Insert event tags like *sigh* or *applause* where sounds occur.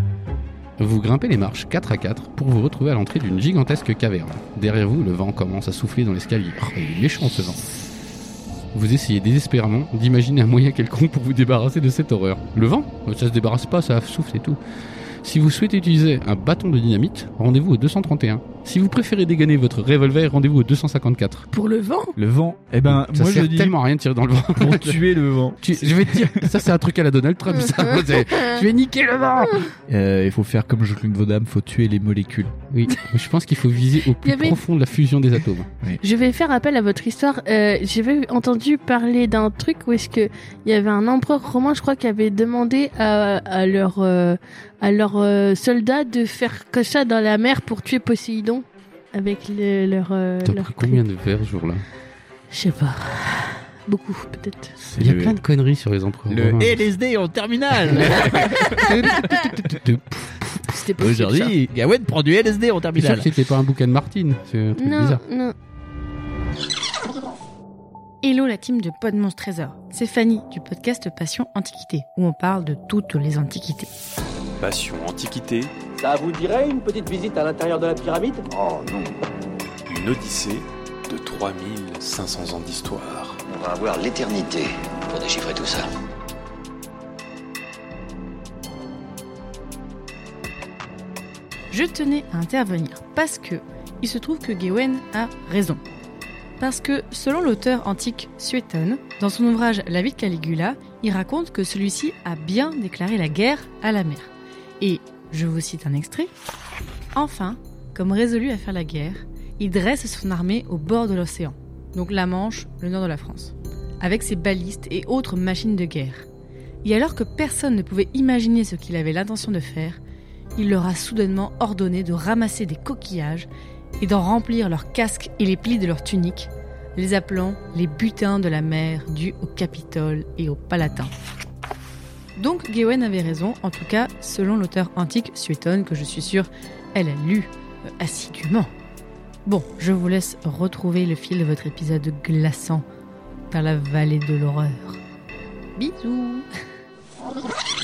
Vous grimpez les marches 4 à 4 pour vous retrouver à l'entrée d'une gigantesque caverne. Derrière vous, le vent commence à souffler dans l'escalier. Oh, il est méchant ce vent. Vous essayez désespérément d'imaginer un moyen quelconque pour vous débarrasser de cette horreur. Le vent Euh, Ça se débarrasse pas, ça souffle et tout. Si vous souhaitez utiliser un bâton de dynamite, rendez-vous au 231. Si vous préférez dégainer votre revolver, rendez-vous au 254. Pour le vent Le vent. Eh ben, ça moi je sert dis tellement à rien de tirer dans le vent. pour tuer le vent. Tu- je vais te dire, ça c'est un truc à la Donald Trump. Ça. C'est- Je vais niquer le vent. Euh, il faut faire comme Jean-Claude Van Damme, faut tuer les molécules. Oui, mais je pense qu'il faut viser au Il plus y avait- profond de la fusion des atomes. Je vais faire appel à votre histoire. Euh, J'avais entendu parler d'un truc où est-ce que il y avait un empereur romain, je crois, qui avait demandé à, à leurs euh, à leurs euh, soldats de faire que ça dans la mer pour tuer Poséidon avec le- leur euh, T'as leur pris combien de verres ce jour-là Je sais pas. Beaucoup, peut-être. Il y a plein de conneries sur les empereurs. Oh. romains. LSD en *laughs* terminale C'était possible. Bah, Aujourd'hui, Gawain prend du LSD en T'es sûr terminale. que c'était pas un bouquin de Martine C'est un ça. truc Non, bizarre. non. Hello la team de Podmonstre Trésor, c'est Fanny du podcast Passion Antiquité, où on parle de toutes les antiquités. Passion Antiquité, Ça vous dirait une petite visite à l'intérieur de la pyramide oh non, une odyssée de 3500 ans d'histoire. On va avoir l'éternité pour déchiffrer tout ça. Je tenais à intervenir parce que il se trouve que Gewen a raison. Parce que selon l'auteur antique Suétone, dans son ouvrage La vie de Caligula, il raconte que celui-ci a bien déclaré la guerre à la mer. Et je vous cite un extrait. Enfin, comme résolu à faire la guerre, il dresse son armée au bord de l'océan, donc la Manche, le nord de la France, avec ses balistes et autres machines de guerre. Et alors que personne ne pouvait imaginer ce qu'il avait l'intention de faire, il leur a soudainement ordonné de ramasser des coquillages et d'en remplir leurs casques et les plis de leurs tuniques, les appelant les butins de la mer dus au Capitole et au Palatin. Donc Gawain avait raison, en tout cas selon l'auteur antique Suétone, que je suis sûre, elle a lu euh, assidûment. Bon, je vous laisse retrouver le fil de votre épisode glaçant dans la vallée de l'horreur. Bisous